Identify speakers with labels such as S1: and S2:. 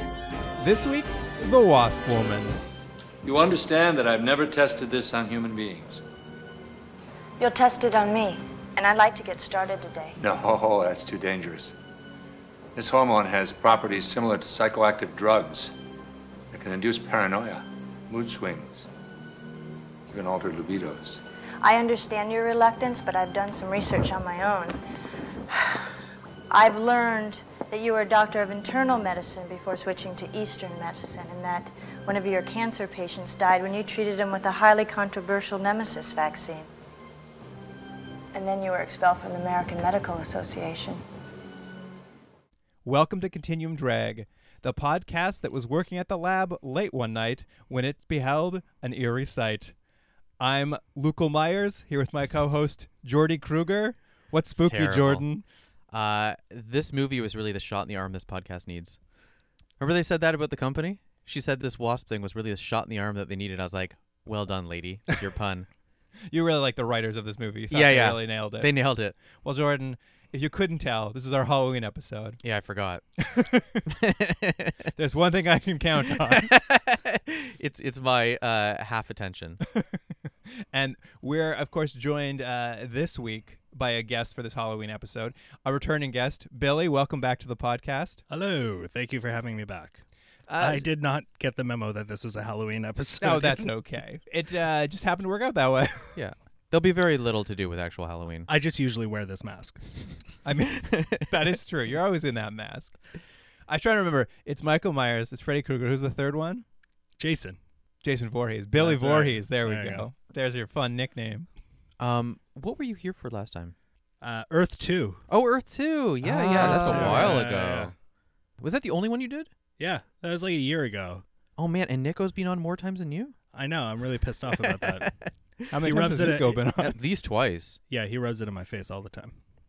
S1: This week, the Wasp Woman.
S2: You understand that I've never tested this on human beings.
S3: You'll test it on me, and I'd like to get started today.
S2: No, that's too dangerous. This hormone has properties similar to psychoactive drugs. It can induce paranoia, mood swings, even altered libidos.
S3: I understand your reluctance, but I've done some research on my own. I've learned that you were a doctor of internal medicine before switching to Eastern medicine, and that one of your cancer patients died when you treated him with a highly controversial nemesis vaccine. And then you were expelled from the American Medical Association.
S1: Welcome to Continuum Drag, the podcast that was working at the lab late one night when it beheld an eerie sight. I'm Lucal Myers here with my co-host Jordy Kruger. What's spooky,
S4: terrible.
S1: Jordan?
S4: Uh, this movie was really the shot in the arm this podcast needs. Remember they said that about the company? She said this wasp thing was really the shot in the arm that they needed. I was like, well done, lady, with your pun.
S1: You really like the writers of this movie. You thought
S4: yeah,
S1: they
S4: yeah.
S1: really nailed it.
S4: They nailed it.
S1: well, Jordan, if you couldn't tell, this is our Halloween episode.
S4: Yeah, I forgot.
S1: There's one thing I can count on,
S4: it's it's my uh, half attention.
S1: and we're of course joined uh, this week by a guest for this Halloween episode, a returning guest, Billy. Welcome back to the podcast.
S5: Hello, thank you for having me back.
S1: Uh,
S5: I did not get the memo that this was a Halloween episode.
S1: Oh, that's okay. It uh, just happened to work out that way.
S4: Yeah. There'll be very little to do with actual Halloween.
S5: I just usually wear this mask.
S1: I mean, that is true. You're always in that mask. I was trying to remember. It's Michael Myers. It's Freddy Krueger. Who's the third one?
S5: Jason,
S1: Jason Voorhees. Billy
S5: That's right.
S1: Voorhees. There we
S5: There you
S1: go.
S5: go.
S1: There's your fun nickname.
S4: Um, what were you here for last time?
S5: uh, Earth 2.
S4: Oh, Earth Two. Yeah, yeah, that's a
S1: Oh.
S4: while
S5: Yeah,
S4: ago.
S5: yeah.
S4: Was that the only one you did?
S5: Yeah, that was like a year ago.
S4: Oh man, and Nico's been on more times than you.
S5: I know, I'm really pissed off about that.
S1: How many
S5: He
S1: times
S5: rubs
S1: has
S5: it in-
S1: Nico been on?
S4: At least twice.
S5: Yeah, he rubs it in my face all the time.